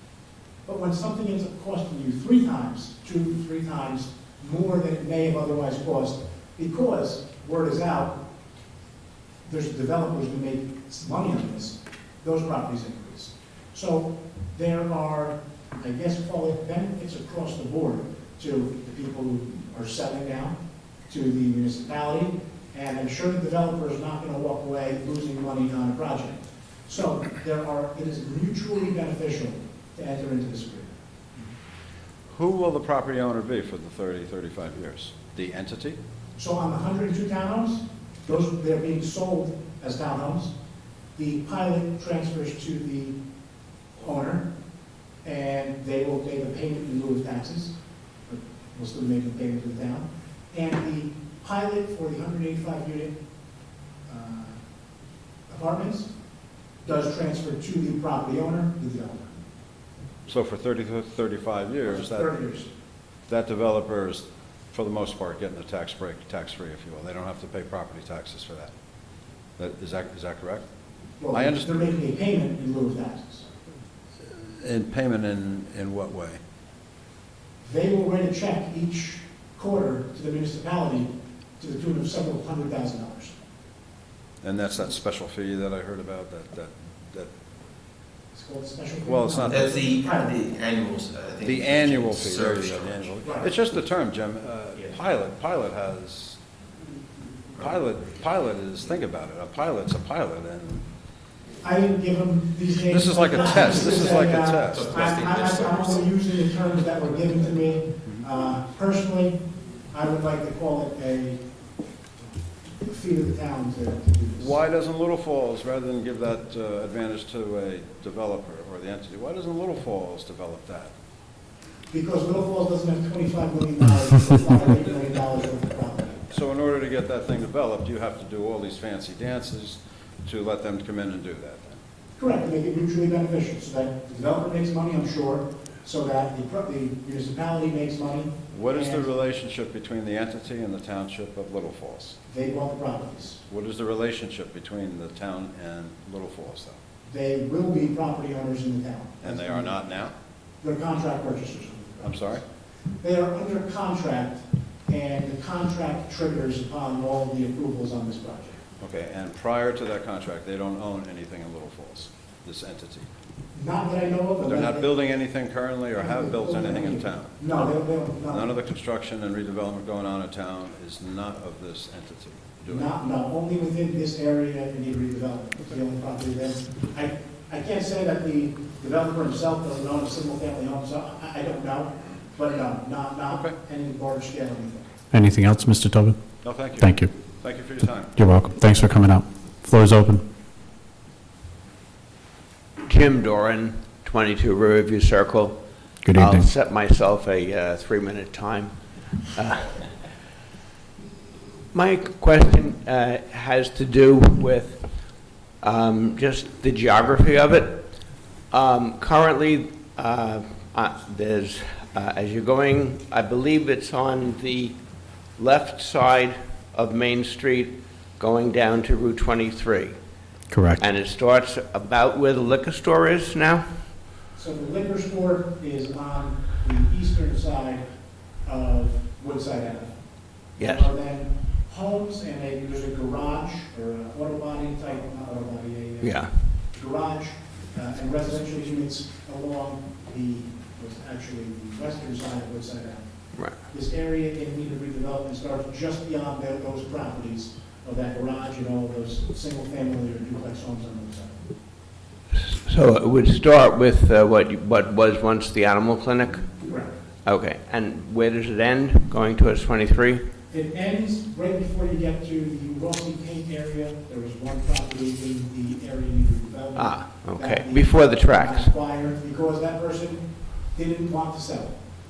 But when something ends up costing you three times, two, three times more than it may have otherwise cost, because word is out, there's developers who make money on this, those properties increase. So there are, I guess, call it benefits across the board to the people who are settling down, to the municipality, and I'm sure the developer is not gonna walk away losing money on a project. So there are, it is mutually beneficial to enter into this agreement. Who will the property owner be for the 30, 35 years? The entity? So on the hundred and two townhomes, those, they're being sold as townhomes. The pilot transfers to the owner, and they will pay the payment in lieu of taxes, but will still make the payment to the town. And the pilot for the hundred and eighty-five unit uh, apartments does transfer to the property owner, the developer. So for 30, to 35 years, Thirty that, years. that developer is, for the most part, getting a tax break, tax-free, if you will. They don't have to pay property taxes for that. That, is that, is that correct? Well, I understand. They're making a payment in lieu of taxes. And payment in, in what way? They will write a check each quarter to the municipality to the tune of several hundred thousand dollars. And that's that special fee that I heard about, that, that, that, It's called special. Well, it's not- That's the, the Pilot. annuals, I think. the annual fee. there you Service go, charge. the annual. Right. It's just the term, Jim. Uh, Yeah. Pilot, pilot has, pilot, pilot is, think about it, a pilot's a pilot, and I didn't give them these names. This is like a test. This is like a uh, test. I'm, I'm, I'm only using the terms that were given to me. Uh, Personally, I would like to call it a fee to the town to to do this. Why doesn't Little Falls, rather than give that uh, advantage to a developer or the entity, why doesn't Little Falls develop that? Because Little Falls doesn't have twenty-five million dollars, it's not eight million dollars worth of property. So in order to get that thing developed, you have to do all these fancy dances to let them come in and do that. then. Correct, make it mutually beneficial, so that the developer makes money, I'm sure, so that the pro- the municipality makes money. What is the and relationship between the entity and the township of Little Falls? They bought the properties. What is the relationship between the town and Little Falls, though? They will be property owners in the town. And they are not now? They're contract purchasers. I'm sorry? They are under contract, and the contract triggers upon all the approvals on this project. Okay, and prior to that contract, they don't own anything in Little Falls, this entity? Not that I know of. but They're that- not building anything currently or have built anything in town? No, they don't, they don't. no. None of the construction and redevelopment going on in town is not of this entity doing it. Not, no, only within this area in the redevelopment, It's the only property that, I, I can't say that the developer himself doesn't own a single-family home, so I, I don't know, but no, not, not Okay. any large scale anything. Anything else, Mr. Tobin? No, thank you. Thank you. Thank you for your time. You're welcome. Thanks for coming out. Floor is open. Tim Doran, 22 Riverview Circle. Good I'll evening. set myself a uh, three-minute time. Uh, My question uh, has to do with um, just the geography of it. Um, Currently, uh, uh, there's, uh, as you're going, I believe it's on the left side of Main Street going down to Route 23. Correct. And it starts about where the liquor store is now? So the liquor store is on the eastern side of Woodside Avenue. Yes. There Are then homes and a, there's a garage or an auto body type, not auto body, a. uh, Yeah. garage uh, and residential units along the, what's actually the western side of Woodside Avenue. Right. This area in need of redevelopment starts just beyond tho- those properties of that garage and all those single-family or duplex homes on the other side. So it would start with uh, what, you- what was once the animal clinic? Correct. Okay, and where does it end, going towards 23? It ends right before you get to the Rossi Paint area. There was one property in the area in redevelopment. Ah, okay, that the- before the tracks. Acquired because that person didn't want to sell it.